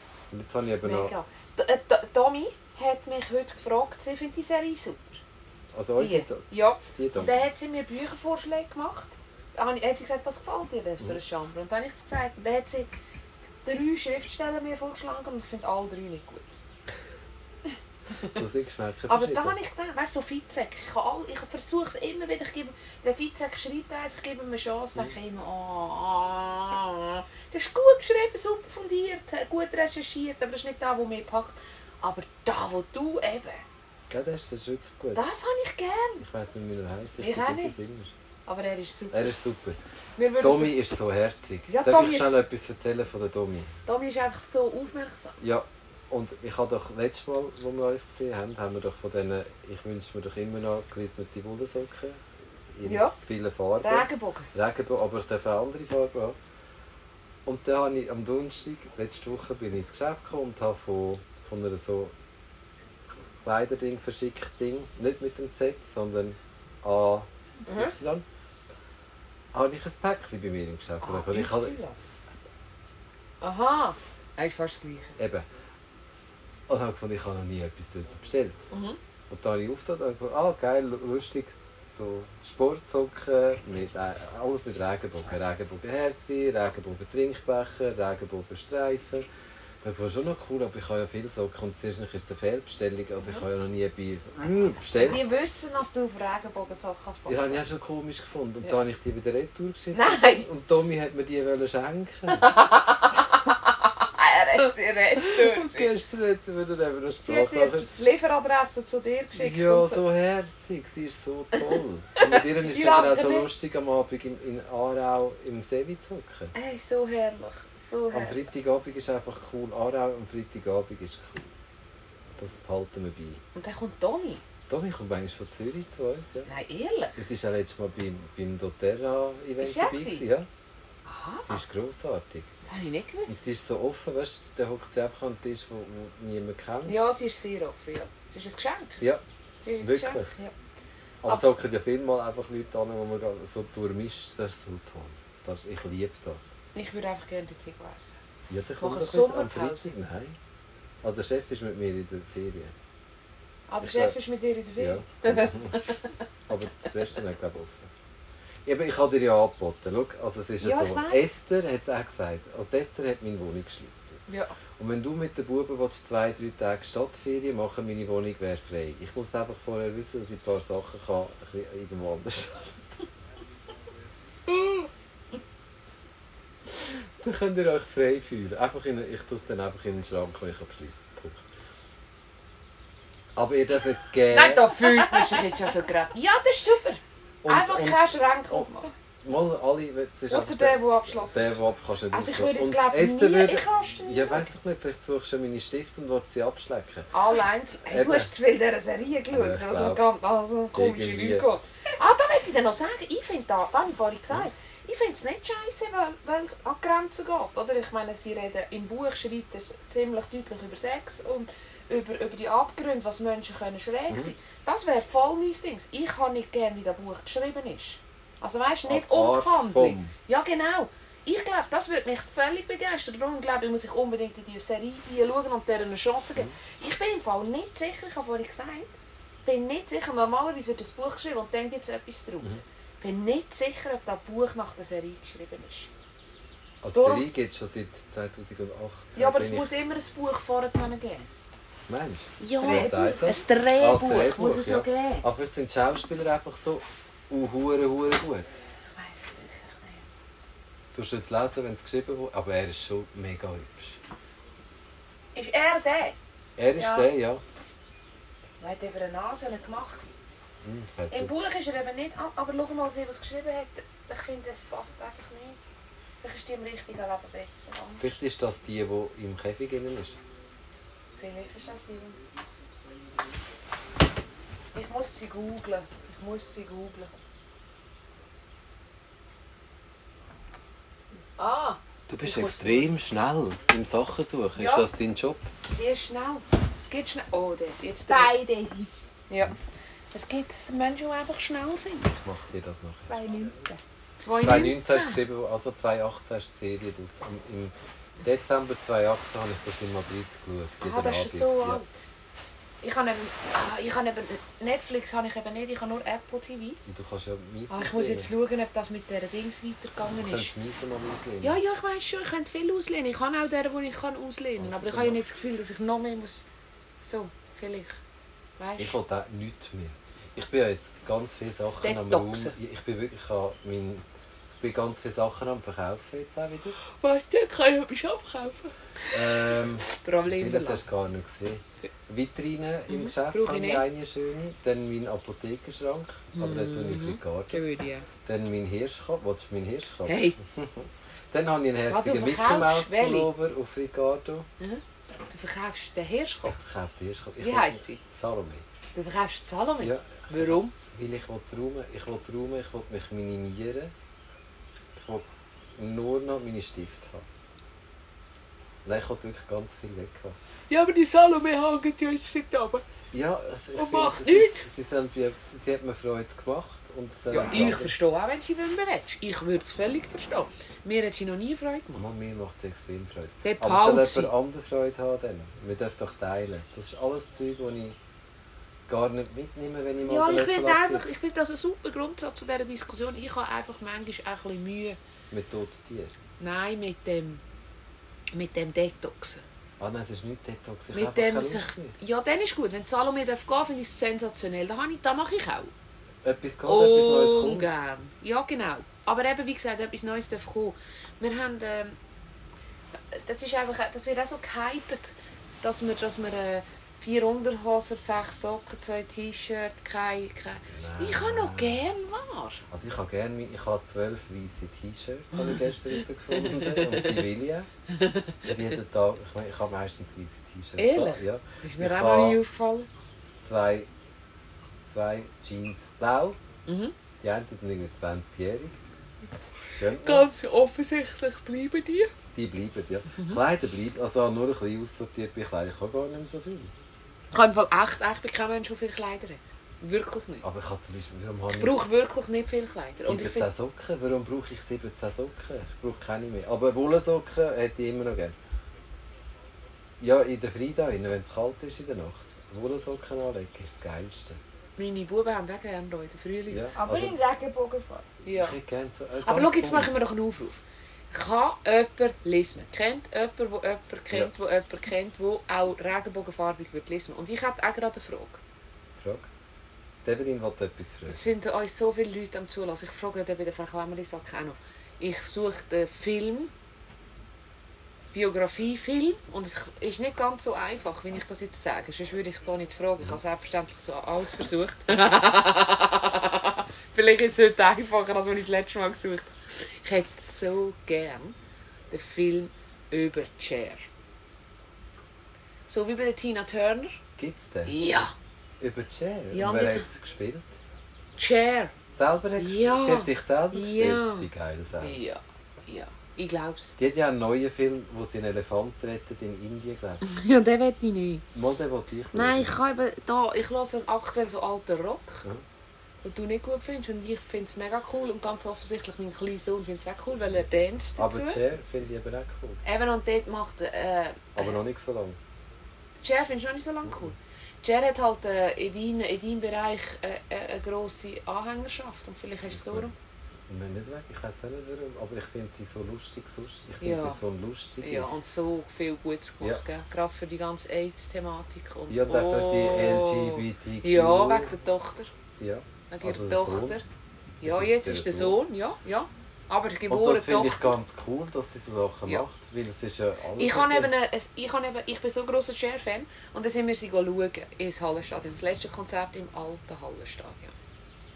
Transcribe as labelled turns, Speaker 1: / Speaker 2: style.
Speaker 1: Und jetzt habe ich eben noch...
Speaker 2: Mega. D- äh, D- Tommy hat mich heute gefragt, sie findet die Serie super.
Speaker 1: Also unsere,
Speaker 2: Die?
Speaker 1: da-
Speaker 2: Ja.
Speaker 1: die da.
Speaker 2: Und dann hat sie mir Büchervorschläge gemacht. Ah, Dann habe ich- hat sie gesagt, was gefällt dir denn für ein Genre? Und dann habe ich es gesagt. Und dann hat sie drei Schriftsteller mir vorgeschlagen und ich finde alle drei nicht gut.
Speaker 1: So sind Geschmäcker
Speaker 2: Aber da
Speaker 1: verschieden.
Speaker 2: habe ich gedacht, weißt du, so Fizek, ich, kann all- ich versuche es immer wieder, ich gebe, der Fizek schreibt eins, ich gebe ihm eine Chance, dann denke ich immer, ah, ah, ah. das ist gut geschrieben, super fundiert, gut recherchiert, aber das ist nicht das, was mich packt. Aber da, wo du eben,
Speaker 1: Gell, das ist- das ist wirklich gut.
Speaker 2: das habe ich gern.
Speaker 1: Ich weiß nicht, wie er heißt.
Speaker 2: Ich auch
Speaker 1: vergesse
Speaker 2: nicht.
Speaker 1: es immer.
Speaker 2: Aber er ist super.
Speaker 1: Er ist super.
Speaker 2: Wir würden
Speaker 1: Tommy ist so herzig.
Speaker 2: Ja,
Speaker 1: Darf
Speaker 2: Tommy
Speaker 1: ich
Speaker 2: ist-
Speaker 1: schnell etwas erzählen von der Tommy?
Speaker 2: es- Tommy ist einfach so aufmerksam.
Speaker 1: Ja, und ich habe doch letztes Mal, wo wir alles gesehen haben, haben wir doch von diesen «Ich wünsche mir doch immer noch» gelismete Wollsocken in
Speaker 2: Ja.
Speaker 1: vielen Farben.
Speaker 2: Regenbogen.
Speaker 1: Regenbogen, aber ich darf auch andere Farben haben. Und dann habe ich am Donnerstag, letzte Woche, bin ich ins Geschäft gekommen und habe von, von einer so Kleiderding verschickt Ding, nicht mit dem Z, sondern A,
Speaker 2: Mhm.
Speaker 1: Y, habe ich ein Päckchen bei mir im Geschäft.
Speaker 2: Ah,
Speaker 1: und ich habe,
Speaker 2: Y. Aha, er ist fast das Gleiche.
Speaker 1: eben, und habe gefunden, ich habe noch nie etwas dort bestellt.
Speaker 2: Mhm.
Speaker 1: Und da habe ich aufgetan und habe gefunden, ah geil, lu- lustig, so Sportsocken, mit, äh, alles mit Regenbogen. Regenbogenherzen, Regenbogen-Trinkbecher, Regenbogenstreifen. Das war schon noch cool, aber ich habe ja viele Socken und zuerst ist es eine Fehlbestellung, also ich habe ja noch nie bei Mm, bestellt.
Speaker 2: Die wissen, dass du auf Regenbogen Sachen
Speaker 1: Die habe ich auch schon komisch gefunden und da habe ich die wieder retour geschickt.
Speaker 2: Nein.
Speaker 1: Und Tommy hat mir die wollen schenken.
Speaker 2: Ah, er ist sehr
Speaker 1: und
Speaker 2: rettet.
Speaker 1: gestern hat sie mir dann eben eine
Speaker 2: Sie hat dir
Speaker 1: Sprachnachricht
Speaker 2: die Lieferadresse zu dir geschickt.
Speaker 1: Ja,
Speaker 2: und so.
Speaker 1: so herzig, sie ist so toll. Und mit ihr ist es
Speaker 2: Ich
Speaker 1: eben auch
Speaker 2: lache
Speaker 1: so
Speaker 2: nicht.
Speaker 1: lustig, am Abend in, in Aarau im Sevi zu hocken.
Speaker 2: Ey, so herrlich. So
Speaker 1: Am
Speaker 2: herrlich.
Speaker 1: Freitagabend ist einfach cool. Aarau am Freitagabend ist cool. Das behalten wir bei.
Speaker 2: Und dann kommt Tommy.
Speaker 1: Tommy kommt eigentlich von Zürich zu uns. Ja.
Speaker 2: Nein, ehrlich.
Speaker 1: Es ist auch letztes Mal beim, beim doTERRA-Event
Speaker 2: Ist er
Speaker 1: dabei.
Speaker 2: gewesen?
Speaker 1: gewesen, Ja.
Speaker 2: Aha,
Speaker 1: Sie ist grossartig.
Speaker 2: das habe ich nicht
Speaker 1: Und
Speaker 2: gewusst.
Speaker 1: sie ist so offen, weißt du, da hockt sie einfach an den Tisch, wo, wo niemand kennt.
Speaker 2: Ja, sie ist sehr offen. Ja. Es ist ein Geschenk.
Speaker 1: ja.
Speaker 2: Sie ist ein
Speaker 1: Wirklich?
Speaker 2: Geschenk. Ja.
Speaker 1: Aber
Speaker 2: Aber-
Speaker 1: es hocken ja vielmal einfach Leute an, wo man gar- so durchmischt. Das ist so toll. Das, ich liebe das.
Speaker 2: Ich würde einfach gerne dorthin essen.
Speaker 1: Ja, dann
Speaker 2: Machen
Speaker 1: komm doch wieder am
Speaker 2: Sommerpause.
Speaker 1: Freitag. Nein. Also der Chef ist mit mir in der Ferien.
Speaker 2: Aber der
Speaker 1: Ich
Speaker 2: Chef
Speaker 1: glaub-
Speaker 2: ist mit dir in der Ferien.
Speaker 1: Ja. Aber das Restaurant hat glaube ich offen. Eben, ich habe dir ja angeboten. Schau, also es ist ja,
Speaker 2: Ja, ich
Speaker 1: so.
Speaker 2: weiss.
Speaker 1: Esther hat es auch gesagt. Also die Esther hat meinen Wohnungsschlüssel.
Speaker 2: Ja.
Speaker 1: Und wenn du mit den Buben willst, zwei, drei Tage Stadtferien machen meine Wohnung wäre frei. Ich muss einfach vorher wissen, dass ich ein paar Sachen kann, ein bisschen irgendwo anders Dann könnt ihr euch frei fühlen. Einfach in, ich tue es dann einfach in den Schrank, den ich abschließe. Punkt. Aber ihr dürft gerne...
Speaker 2: Nein, da fühlt man sich jetzt ja so gerade. Ja, das ist super.
Speaker 1: Und-
Speaker 2: einfach
Speaker 1: und-
Speaker 2: keine Schränke aufmachen.
Speaker 1: Mal alle... es ist
Speaker 2: Außer
Speaker 1: einfach
Speaker 2: der, der abschlossen
Speaker 1: Der, der ab kannst du nicht
Speaker 2: Also ich
Speaker 1: aufhören.
Speaker 2: würde jetzt
Speaker 1: Und
Speaker 2: glaube ich nie,
Speaker 1: Esther würde-
Speaker 2: ich hasse nie.
Speaker 1: Ja, weiss doch nicht, vielleicht suchst du meine Stifte und willst sie abschlecken.
Speaker 2: Allein, hey, du
Speaker 1: Eben.
Speaker 2: hast zu viel dieser Serie
Speaker 1: Ja,
Speaker 2: geschaut,
Speaker 1: ich
Speaker 2: also
Speaker 1: glaub.
Speaker 2: ganz also komische
Speaker 1: Irgendwie.
Speaker 2: Leute. gehen. Ah, da möchte ich dir noch sagen, ich finde da, das habe ich vorhin gesagt, ich finde es nicht scheiße, weil, weil es an die Grenzen geht. Oder? Ich meine, sie reden, im Buch schreibt es ziemlich deutlich über Sex und über, über die Abgründe, was Menschen können schräg sein können. Das wäre voll mein Ding. Ich habe nicht gern, wie das Buch geschrieben ist. Also weißt du, nicht
Speaker 1: Eine Art
Speaker 2: um die Handlung.
Speaker 1: vom.
Speaker 2: Ja genau. Ich glaube, das würde mich völlig begeistern. Darum glaube ich, muss ich unbedingt in diese Serie schauen und der eine Chance geben.
Speaker 1: Mhm.
Speaker 2: Ich bin im Fall nicht sicher, ich habe vorhin gesagt, bin nicht sicher, normalerweise wird ein Buch geschrieben und dann gibt es etwas daraus.
Speaker 1: Mhm.
Speaker 2: bin nicht sicher, ob das Buch nach der Serie geschrieben ist.
Speaker 1: Als
Speaker 2: Darum-
Speaker 1: Serie gibt es schon seit 2018.
Speaker 2: Ja, aber es
Speaker 1: bin
Speaker 2: muss
Speaker 1: ich...
Speaker 2: immer ein Buch vorher dran geben.
Speaker 1: Mensch,
Speaker 2: Ja,
Speaker 1: wer sagt
Speaker 2: ein
Speaker 1: das?
Speaker 2: Drehbuch,
Speaker 1: Ah, das
Speaker 2: muss es
Speaker 1: Drehbuch,
Speaker 2: noch geben.
Speaker 1: Aber vielleicht sind die Schauspieler einfach so uh, hure, hure gut.
Speaker 2: Ich weiss es wirklich nicht.
Speaker 1: Du hast jetzt lesen, wenn es geschrieben wurde, aber er ist schon mega hübsch.
Speaker 2: Ist er der?
Speaker 1: Er ist
Speaker 2: Ja.
Speaker 1: der, ja.
Speaker 2: Er hat eben eine Nase gemacht.
Speaker 1: Hm, ich weiss
Speaker 2: Im
Speaker 1: nicht.
Speaker 2: Buch ist er eben nicht an, aber schau mal, sie, was er geschrieben hat, ich finde, es passt einfach nicht. Vielleicht ist die im richtigen Leben besser.
Speaker 1: Vielleicht ist das die, die im Käfig drin ist.
Speaker 2: Vielleicht ist das die. Ich muss sie googlen. Ich muss sie googlen. Ah,
Speaker 1: Du
Speaker 2: bist
Speaker 1: bist
Speaker 2: Ich muss-
Speaker 1: extrem schnell im Sachen suchen.
Speaker 2: Ja.
Speaker 1: Ist das dein Job?
Speaker 2: sehr schnell. Es geht schnell. Oh, der, jetzt der.
Speaker 3: Beide.
Speaker 2: Ja. Es gibt Menschen, die einfach schnell sind.
Speaker 1: Ich mache dir das nachher.
Speaker 3: 2019.
Speaker 1: 2019 hast du
Speaker 2: 2019.
Speaker 1: geschrieben, also 2018 hast du die Serie draus. Am- Im Dezember 2018 habe ich das in Madrid geschaut.
Speaker 2: Ah,
Speaker 1: jeden
Speaker 2: das ist
Speaker 1: Abend.
Speaker 2: so
Speaker 1: Ja.
Speaker 2: alt. Ich habe eben, ah, ich habe eben Netflix habe ich eben nicht, ich habe nur Apple TV.
Speaker 1: Und du kannst ja mies.
Speaker 2: Ah, ich muss jetzt schauen, ob das mit der Dings
Speaker 1: Du
Speaker 2: weitergegangen ist.
Speaker 1: kannst mies mal auslehnen.
Speaker 2: Ja, ja, ich weiß schon, ich könnte viel auslehnen. Ich kann auch der, wo ich kann auslehnen
Speaker 1: Also,
Speaker 2: Aber ich
Speaker 1: dann
Speaker 2: habe ja
Speaker 1: mach.
Speaker 2: nicht das Gefühl, dass ich noch mehr muss. So, vielleicht. Weißt
Speaker 1: Ich
Speaker 2: du?
Speaker 1: will auch nichts mehr. Ich bin ja jetzt ganz viele Sachen am Raum.
Speaker 2: Detoxen.
Speaker 1: Ich bin wirklich an mein, ich bin ganz viele Sachen am Verkaufen jetzt auch wieder.
Speaker 2: Was, da kann ich etwas abkaufen.
Speaker 1: Ähm,
Speaker 2: Problem
Speaker 1: Vieles hast du gar nicht gesehen. Vitrine im
Speaker 2: Mhm.
Speaker 1: Geschäft
Speaker 2: Brauche ich
Speaker 1: habe ich
Speaker 2: nicht.
Speaker 1: eine schöne. Dann mein Apothekerschrank, aber den tue
Speaker 2: Mhm.
Speaker 1: ich für die Garten.
Speaker 2: würde ich.
Speaker 1: Dann mein Hirschkopf. Willst du meinen Hirschkopf?
Speaker 2: Hey,
Speaker 1: Dann habe ich einen
Speaker 2: Ah, du
Speaker 1: herzigen Mickey
Speaker 2: verkaufst
Speaker 1: Mouse
Speaker 2: welche?
Speaker 1: Pullover auf Ricardo.
Speaker 2: du verkaufst den Hirschkopf.
Speaker 1: Ich kaufe den Hirschkopf. Ich
Speaker 2: Wie
Speaker 1: will-
Speaker 2: heisst sie?
Speaker 1: Salome.
Speaker 2: Du verkaufst die Salome.
Speaker 1: Ja,
Speaker 2: Warum?
Speaker 1: weil ich will räumen, ich will räumen, ich will mich minimieren. Ich will nur noch meine Stifte haben. Nein, ich will wirklich ganz viel weg haben.
Speaker 2: Ja, aber die Salome hängt ja jetzt nicht oben.
Speaker 1: Ja, also ich
Speaker 2: Und
Speaker 1: finde,
Speaker 2: macht
Speaker 1: es
Speaker 2: nichts.
Speaker 1: ist- Sie, sind, bei- sie hat mir Freude gemacht. Und es
Speaker 2: Ja,
Speaker 1: haben
Speaker 2: ich
Speaker 1: andere-
Speaker 2: verstehe auch, wenn sie wollen bewetzt. Ich würde es völlig verstehen. Mir hat sie noch nie Freude gemacht.
Speaker 1: Mann, mir macht es extrem Freude.
Speaker 2: Der
Speaker 1: Aber
Speaker 2: Paul.
Speaker 1: es soll jemand andere Freude haben. Dann. Wir dürfen doch teilen. Das ist alles Zeug, das ich gar nicht mitnehme, wenn ich mal
Speaker 2: Ja,
Speaker 1: den
Speaker 2: ich
Speaker 1: Löffel
Speaker 2: finde einfach,
Speaker 1: abgebe.
Speaker 2: ich finde das ein super Grundsatz zu dieser Diskussion. Ich habe einfach manchmal auch ein bisschen Mühe.
Speaker 1: Mit toten Tieren.
Speaker 2: Nein, mit dem, mit dem Detoxen.
Speaker 1: Ah nein, es ist nicht Detox. Ich habe
Speaker 2: mit
Speaker 1: einfach
Speaker 2: dem
Speaker 1: keine
Speaker 2: sich,
Speaker 1: Lust mehr.
Speaker 2: ja, dann ist gut. Wenn die Salome darf gehen finde ich es sensationell. Da, habe ich, da mache ich auch.
Speaker 1: Etwas geht, etwas Neues
Speaker 2: Oh,
Speaker 1: kommt.
Speaker 2: gern. Ja, genau. Aber eben, wie gesagt, etwas Neues darf kommen. Wir haben, ähm, das ist einfach, das wird auch so gehypt, dass wir, dass wir äh, vier Unterhosen, sechs Socken, zwei T-Shirts, kein, kein...
Speaker 1: Nein.
Speaker 2: Ich habe noch gern wahr.
Speaker 1: Also ich habe gerne, meine- ich habe zwölf weiße T-Shirts, habe ich gestern herausgefunden. und die will ich auch. Für jeden Tag, ich, meine, ich habe meistens weiße T-Shirts. an,
Speaker 2: Ehrlich?
Speaker 1: Ja.
Speaker 2: Ist
Speaker 1: Ich
Speaker 2: mir auch noch
Speaker 1: habe-
Speaker 2: nie aufgefallen.
Speaker 1: zwei, zwei Jeans blau.
Speaker 2: Mhm.
Speaker 1: Die einen sind irgendwie 20-jährig. Gönnt mir.
Speaker 2: Ganz offensichtlich bleiben die.
Speaker 1: Die bleiben, ja.
Speaker 2: Mhm.
Speaker 1: Kleider bleiben, also nur ein bisschen aussortiert bei Kleidern. Ich habe gar nicht mehr so viel.
Speaker 2: Ich habe im Fall echt, echt bin kein Mensch, der viele Kleider hat. Wirklich nicht.
Speaker 1: Aber ich habe zum Beispiel, warum habe
Speaker 2: Ich
Speaker 1: ich
Speaker 2: brauche wirklich nicht viele Kleider. Und ich
Speaker 1: 17
Speaker 2: finde,
Speaker 1: Socken? Warum brauche ich 17 Socken? Ich brauche keine mehr. Aber Wollsocken hätte ich immer noch gerne. Ja, in der Frida, wenn es kalt ist in der Nacht. Wollsocken anlegen ist das Geilste.
Speaker 2: meine Buben haben auch gerne Leute, Frühlings.
Speaker 1: Ja.
Speaker 3: Aber
Speaker 1: Also-
Speaker 3: in Regenbogenform.
Speaker 2: Ja.
Speaker 1: Ich hätte gerne so eine
Speaker 2: Aber
Speaker 1: ganz
Speaker 2: schau, jetzt
Speaker 1: bunte.
Speaker 2: machen wir noch einen Aufruf. Kann jemand lesen? Kennt jemand, der jemand kennt, wo jemand kennt, wo auch regenbogenfarbig wird lesen? Und ich habe auch gerade eine Frage.
Speaker 1: Frage. Deverin will etwas fragen.
Speaker 2: Es sind uns so viele Leute am Zulassen. Ich frage dann bei der Frau Klemmerli-Sack auch noch. Ich suche den Film, Biografiefilm, und es ist nicht ganz so einfach, wie ich das jetzt sage. Sonst würde ich da nicht fragen. Ich habe selbstverständlich so alles versucht. Vielleicht ist es heute einfacher, als wenn ich das letzte Mal gesucht habe. Ich hätte so gern den Film über die Cher. So wie bei der Tina Turner.
Speaker 1: Gibt es den?
Speaker 2: Ja!
Speaker 1: Über die Cher?
Speaker 2: Ja,
Speaker 1: Ja,
Speaker 2: und
Speaker 1: Wer hat
Speaker 2: jetzt-
Speaker 1: es gespielt?
Speaker 2: Cher!
Speaker 1: Selber hat
Speaker 2: Ja.
Speaker 1: gespielt? Sie hat sich selber gespielt,
Speaker 2: Ja.
Speaker 1: die geile Sau.
Speaker 2: Ja, ja. Ich glaub's.
Speaker 1: Die hat ja einen neuen Film, wo sie einen Elefant rettet in Indien, glaube ich.
Speaker 2: Ja, den will ich nicht.
Speaker 1: Mal den wollte ich schauen.
Speaker 2: Nein, ich kann eben da, ich lasse aktuell so alten Rock.
Speaker 1: Ja.
Speaker 2: was du nicht gut findest. Und ich finde es mega cool. Und ganz offensichtlich mein kleiner Sohn findet es auch cool, weil er tanzt dazu.
Speaker 1: Aber Chair finde ich eben auch cool.
Speaker 2: Eben und dort macht. Äh,
Speaker 1: Aber noch nicht so lange.
Speaker 2: Cher findest du noch nicht so lange cool. Cher hat halt äh, in, dein, in deinem Bereich äh, äh, eine grosse Anhängerschaft. Und vielleicht hast du es darum.
Speaker 1: Nein, nicht weg. Ich weiß auch nicht warum. Aber ich finde sie so lustig sonst. Ich finde
Speaker 2: Ja.
Speaker 1: sie so lustig.
Speaker 2: Ja, und so viel Gutes gemacht. gell? Gerade für die ganze AIDS-Thematik. Und
Speaker 1: Ja, dann für die LGBTQ.
Speaker 2: Oh. Ja, wegen der Tochter.
Speaker 1: Ja.
Speaker 2: Wegen
Speaker 1: Also
Speaker 2: ihrer
Speaker 1: der
Speaker 2: Tochter.
Speaker 1: Sohn.
Speaker 2: Ja,
Speaker 1: Das ist
Speaker 2: jetzt
Speaker 1: der
Speaker 2: ist der
Speaker 1: Sohn.
Speaker 2: Sohn, ja, ja. Aber
Speaker 1: Und
Speaker 2: geborene
Speaker 1: das finde ich
Speaker 2: Tochter.
Speaker 1: ganz cool, dass sie so Sachen
Speaker 2: Ja.
Speaker 1: macht, weil es ist ja alles...
Speaker 2: Ich, habe eben eine, es- ich, habe eben, ich bin so grosser Cher-Fan und dann sind wir sie schauen ins Hallenstadion. Das letzte Konzert im alten Hallenstadion.